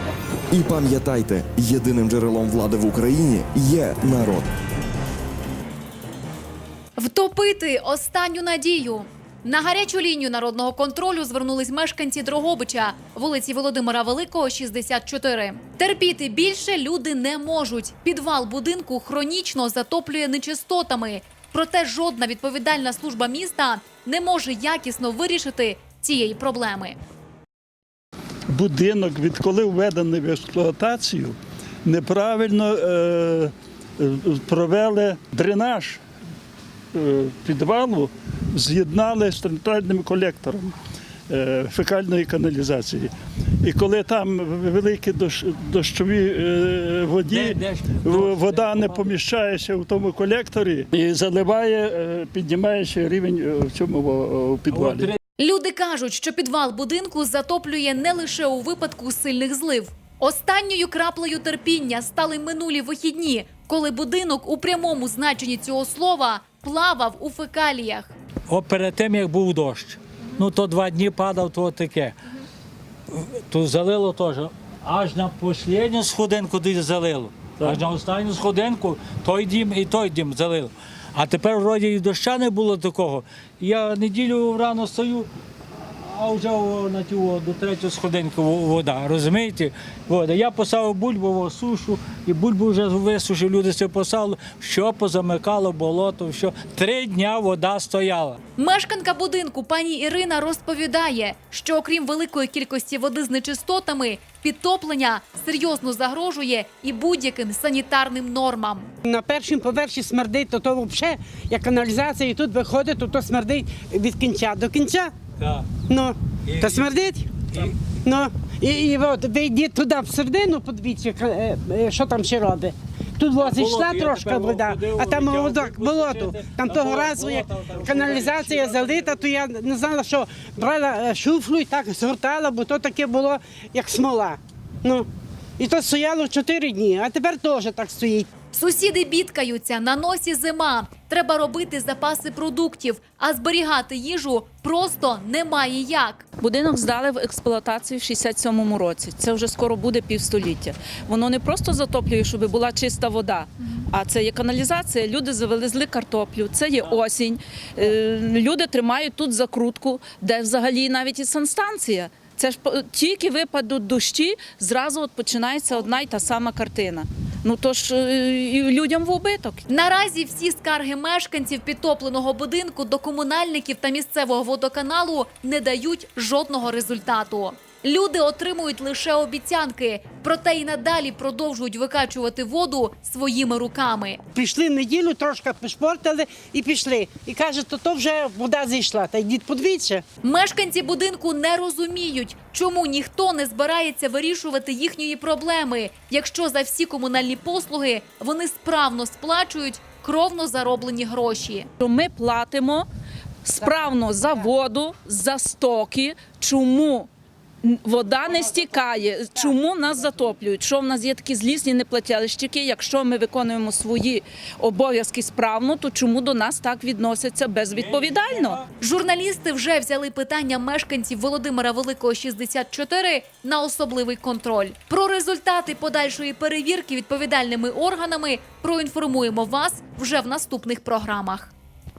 І пам'ятайте, єдиним джерелом влади в Україні є народ. Втопити останню надію. На гарячу лінію народного контролю звернулись мешканці Дрогобича, вулиці Володимира Великого, 64. Терпіти більше люди не можуть. Підвал будинку хронічно затоплює нечистотами. Проте жодна відповідальна служба міста не може якісно вирішити цієї проблеми. будинок, відколи введений в експлуатацію, неправильно е, е, провели дренаж е, підвалу, з'єднали з центральним колектором е, фекальної каналізації. І коли там великі дощ, дощові е, воді, вода не поміщається в тому колекторі і заливає, е, піднімаючи рівень в цьому підвалі. Люди кажуть, що підвал будинку затоплює не лише у випадку сильних злив. Останньою краплею терпіння стали минулі вихідні, коли будинок у прямому значенні цього слова плавав у фекаліях. От перед тим, як був дощ. Ну то два дні падав, то таке. То залило теж. Аж на останню сходинку десь залило. Аж на останню сходинку той дім і той дім залило. А тепер вроді і доща не було такого. Я неділю рано стою, а вже на ті до третього сходинку вода. Розумієте? Вода. Я поставив бульбу в сушу, і бульбу вже висушив, люди все посали, що позамикало болото, що три дня вода стояла. Мешканка будинку пані Ірина розповідає, що окрім великої кількості води з нечистотами, підтоплення серйозно загрожує і будь-яким санітарним нормам. На першому поверсі смердить, то то взагалі, як каналізація, і тут виходить, то то смердить від кінця до кінця. Так. Ну, І- то смердить. Ну, і, і от ви йдіть туди всередину, подивіться, яка, е, е, що там ще робить. Тут зійшла болото, я трошки тепер вода, ходив, а там бульбу болото. сушити, Там а того разу, як болото, там каналізація залита, то я не знала, що брала е, шуфлю і так згортала, бо то таке було, як смола. Ну, і то стояло 4 дні, а тепер теж так стоїть. Сусіди бідкаються, на носі зима. Треба робити запаси продуктів, а зберігати їжу просто немає як. Будинок здали в експлуатацію в 67-му році. Це вже скоро буде півстоліття. Воно не просто затоплює, щоб була чиста вода, а це є каналізація. Люди завезли картоплю. Це є осінь. Е, Люди тримають тут закрутку, де взагалі навіть і санстанція. Це ж тільки випадуть дощі, зразу от починається одна й та сама картина. Ну то ж е, і людям в убиток. Наразі всі скарги мешканців підтопленого будинку до комунальників та місцевого водоканалу не дають жодного результату. Люди отримують лише обіцянки, проте й надалі продовжують викачувати воду своїми руками. Прийшли в неділю, трошки пошпортили і пішли. І кажуть, то, то вже вода зійшла. Та йдіть подивіться. Мешканці будинку не розуміють, чому ніхто не збирається вирішувати їхньої проблеми, якщо за всі комунальні послуги вони справно сплачують кровно зароблені гроші. ми платимо справно за воду, за стоки. Чому вода не стікає? Чому нас затоплюють? Що в нас є такі злісні неплатялищики? Якщо ми виконуємо свої обов'язки справно, то чому до нас так відносяться безвідповідально? Журналісти вже взяли питання мешканців Володимира Великого 64 на особливий контроль. Про результати подальшої перевірки відповідальними органами проінформуємо вас вже в наступних програмах.